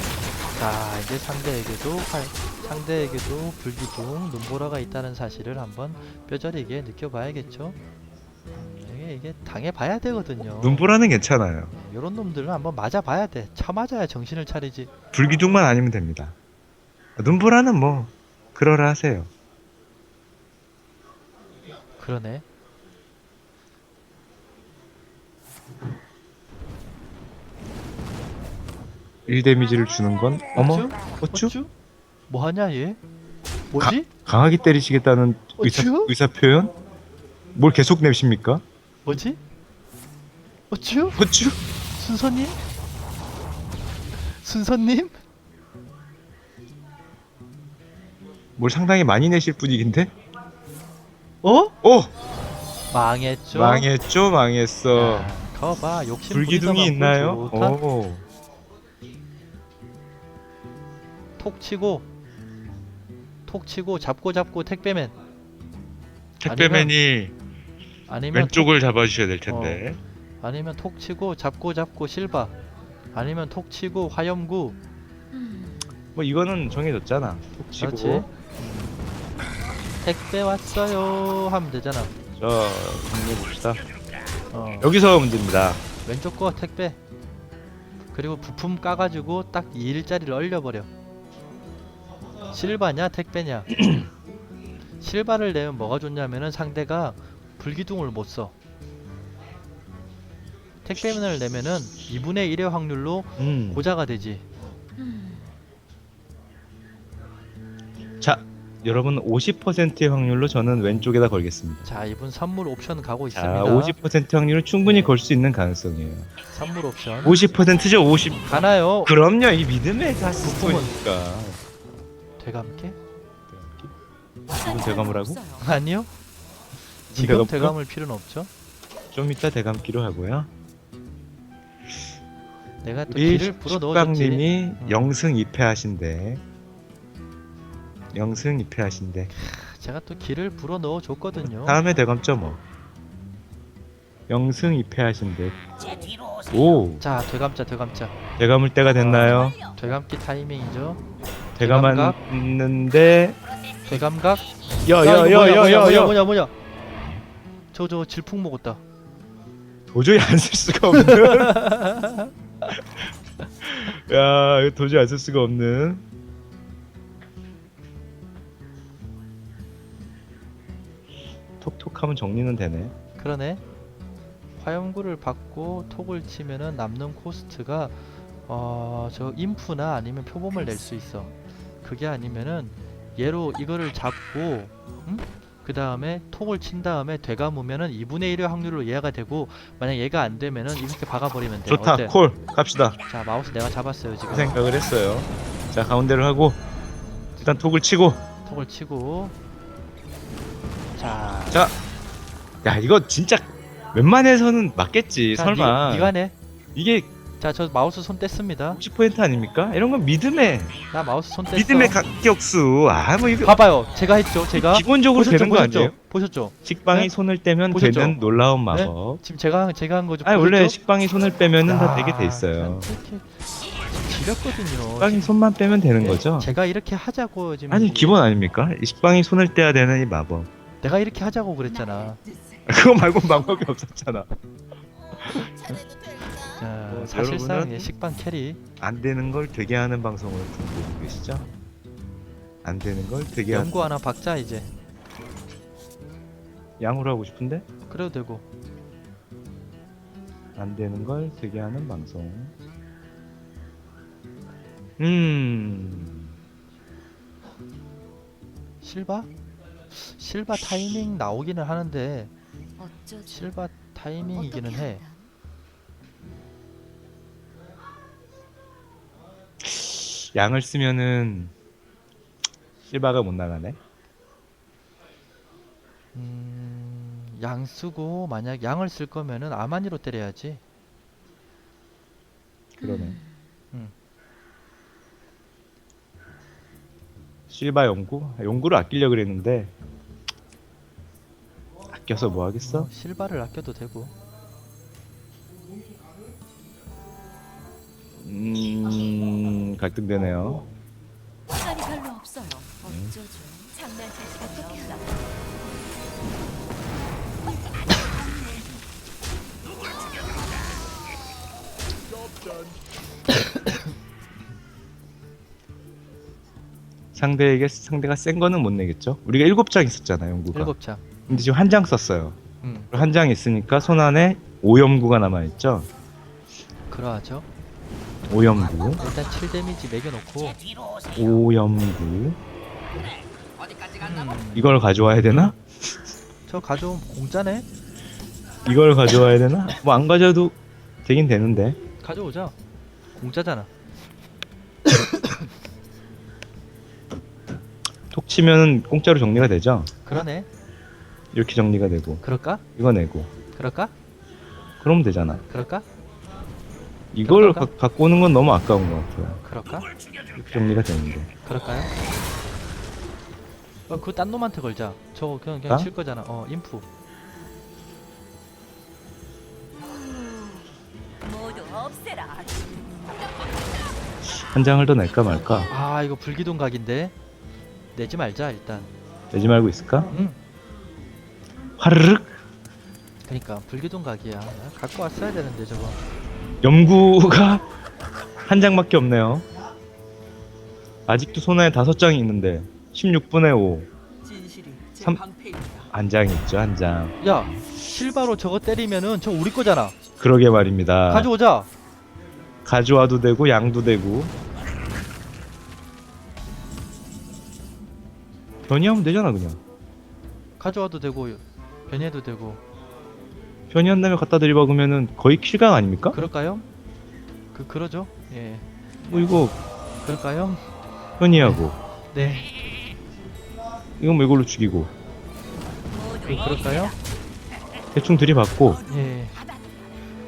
자 이제 상대에게도 화, 상대에게도 불기둥 눈보라가 있다는 사실을 한번 뼈저리게 느껴봐야겠죠? 음, 이게 이게 당해봐야 되거든요. 눈보라는 괜찮아요. 이런 놈들은 한번 맞아봐야 돼. 쳐맞아야 정신을 차리지. 불기둥만 아니면 됩니다 눈보라는 뭐 그러라 하세요 그러네 일 데미지를 주는 건 어머 어쭈? 어쭈? 어쭈? 뭐 하냐 얘? 뭐지? 강하게 때리시겠다는 의사, 어쭈? 의사 표현? 뭘 계속 내십니까? 뭐지? 어쭈? 어쭈? 순서님? 순서님? 뭘 상당히 많이 내실 분위기인데? 어? 오! 망했죠? 망했죠 망했어 야, 거봐 욕심 불기둥이 있나요? 좋다. 오. 톡 치고 톡 치고 잡고 잡고 택배맨 택배맨이 아니면 왼쪽을 잡아주셔야 될 텐데 톡, 아니면 톡 치고 잡고 잡고 실바 아니면 톡 치고 화염구 음, 뭐 이거는 정해졌잖아 톡 치고 그렇지 음. 택배 왔어요. 하면 되잖아. 자 정리해봅시다. 어. 여기서 문제입니다. 왼쪽 거 택배. 그리고 부품 까가지고 딱 2일짜리를 얼려버려. 실바냐 택배냐? 실바를 내면 뭐가 좋냐면은 상대가 불기둥을 못써. 택배면을 내면은 2분의 1의 확률로 음. 고자가 되지 여러분 50%의 확률로 저는 왼쪽에다 걸겠습니다 자 이분 선물 옵션 가고 자 있습니다 50% 확률은 충분히 걸 수 있는 가능성이에요 선물 옵션 50%죠 50 가나요? 그럼요 이 믿음의 부품은. 보니까 되감게? 지금 대감을 하고. 아니요 지금? 되감을 필요는 없죠 좀 이따 대감기로 하고요 내가 또이 길을 불어 넣어줬지 숙박님이 음. 영승 2패 하신대 영승 2패 하신대 제가 또 길을 불어 넣어 줬거든요. 다음에 대감죠 뭐. 영승 2패 하신대 오자 되감자 되감자. 대감을 때가 됐나요? 되감기 타이밍이죠. 대감았는데. 되감각. 야, 이거 뭐냐, 뭐냐 야야야야야야 뭐냐 뭐냐. 저 저 질풍 먹었다. 도저히 안 쓸 수가 없는. 야 이거 도저히 안 쓸 수가 없는 톡톡 하면 정리는 되네. 그러네. 화염구를 받고 톡을 치면은 남는 코스트가 어 저 인프나 아니면 표범을 낼 수 있어. 그게 아니면은 얘로 이거를 잡고 음? 그 다음에 톡을 친 다음에 되감으면은 2분의 1의 확률로 얘가 되고 만약 얘가 안 되면은 이렇게 박아버리면 돼. 좋다. 어때? 콜. 갑시다. 자 마우스 내가 잡았어요 지금. 그 생각을 했어요. 자 가운데를 하고 일단 톡을 치고. 톡을 치고 자. 자, 야 이거 진짜 웬만해서는 맞겠지 자, 설마 니, 가 내. 이게 자 저 마우스 손 뗐습니다. 60% 아닙니까? 이런 건 믿음의 나 마우스 손 뗐어. 믿음의 각격수 아뭐 이거 봐봐요. 제가 했죠. 제가 기본적으로 보셨죠? 되는 거 보셨죠? 아니에요? 보셨죠? 식빵이 네? 손을 떼면 보셨죠? 되는 놀라운 마법 지금 제가 제가 한 거죠. 아니 원래 보셨죠? 식빵이 손을 빼면은 다 아, 되게 돼 있어요 이렇게 지렸거든요. 식빵이 손만 빼면 되는 거죠? 제가 이렇게 하자고 지금 아니 이- 기본 아닙니까? 이 식빵이 손을 떼야 되는 이 마법 내가 이렇게 하자고 그랬잖아. 그거 말고 방법이 없었잖아. 자, 뭐, 사실상 여러분은- 예, 식빵 캐리. 안 되는 걸 되게 하는 방송을 보고 계시죠? 안 되는 걸 되게 하는 연구 하나 박자 이제. 양으로 하고 싶은데? 그래도 되고. 안 되는 걸 되게 하는 방송. 음. 실바 실바 타이밍 나오기는 하는데? 실바 타이밍이기는 해. 양을 쓰면은 실바가 못 나가네 음, 양 쓰고 만약 양을 쓸 거면은 아마니로 때려야지. 그러네 음. 실바 연구? 연구를 아끼려 그랬는데 아껴서 뭐 하겠어? 뭐, 실바를 아껴도 되고. 음 갈등되네요 시간이 별로 없어요. 어쩌죠? 장난칠 시간이 없어. 상대에게 상대가 센 거는 못 내겠죠 우리가 일곱 장 있었잖아 연구가 일곱 장. 근데 지금 한 장 썼어요 음, 한 장 있으니까 손 안에 오염구가 남아 있죠 그러하죠. 오염구 일단 7 데미지 매겨놓고. 오염구 음, 이걸 가져와야 되나? 저 가져온 공짜네. 이걸 가져와야 되나? 뭐 안 가져도 되긴 되는데 가져오자. 공짜잖아. 치면은 공짜로 정리가 되죠? 그러네. 이렇게 정리가 되고 그럴까? 이거 내고 그럴까? 그러면 되잖아 그럴까? 이걸 가, 그럴까? 갖고 오는 건 너무 아까운 것 같아요 그럴까? 이렇게 정리가 되는데 그럴까요? 어, 그거 딴 놈한테 걸자. 저거 그냥 그냥 아? 칠 거잖아. 어, 인프. 모두 없애라. 한 장을 더 낼까 말까 아, 이거 불기둥 각인데. 내지 말자 일단. 내지 말고 있을까? 응. 화르륵 그러니까 불기둥 각이야. 갖고 왔어야 되는데 저거. 염구가 한 장밖에 없네요 아직도 손 안에 다섯 장이 있는데 16분의 5 진실이 제 삼- 방패입니다. 한 장 있죠 한 장 야, 실바로 저거 때리면은 저 우리 거잖아. 그러게 말입니다 가져오자. 가져와도 되고 양도 되고 변이하면 되잖아 그냥 가져와도 되고 변해도 되고. 변이한 다음에 갖다 들이박으면은 거의 킬각 아닙니까? 그럴까요? 그 그러죠. 예. 뭐 이거 그럴까요? 변이하고 네. 이건 뭐 이걸로 죽이고 그 그럴까요? 대충 들이박고 예.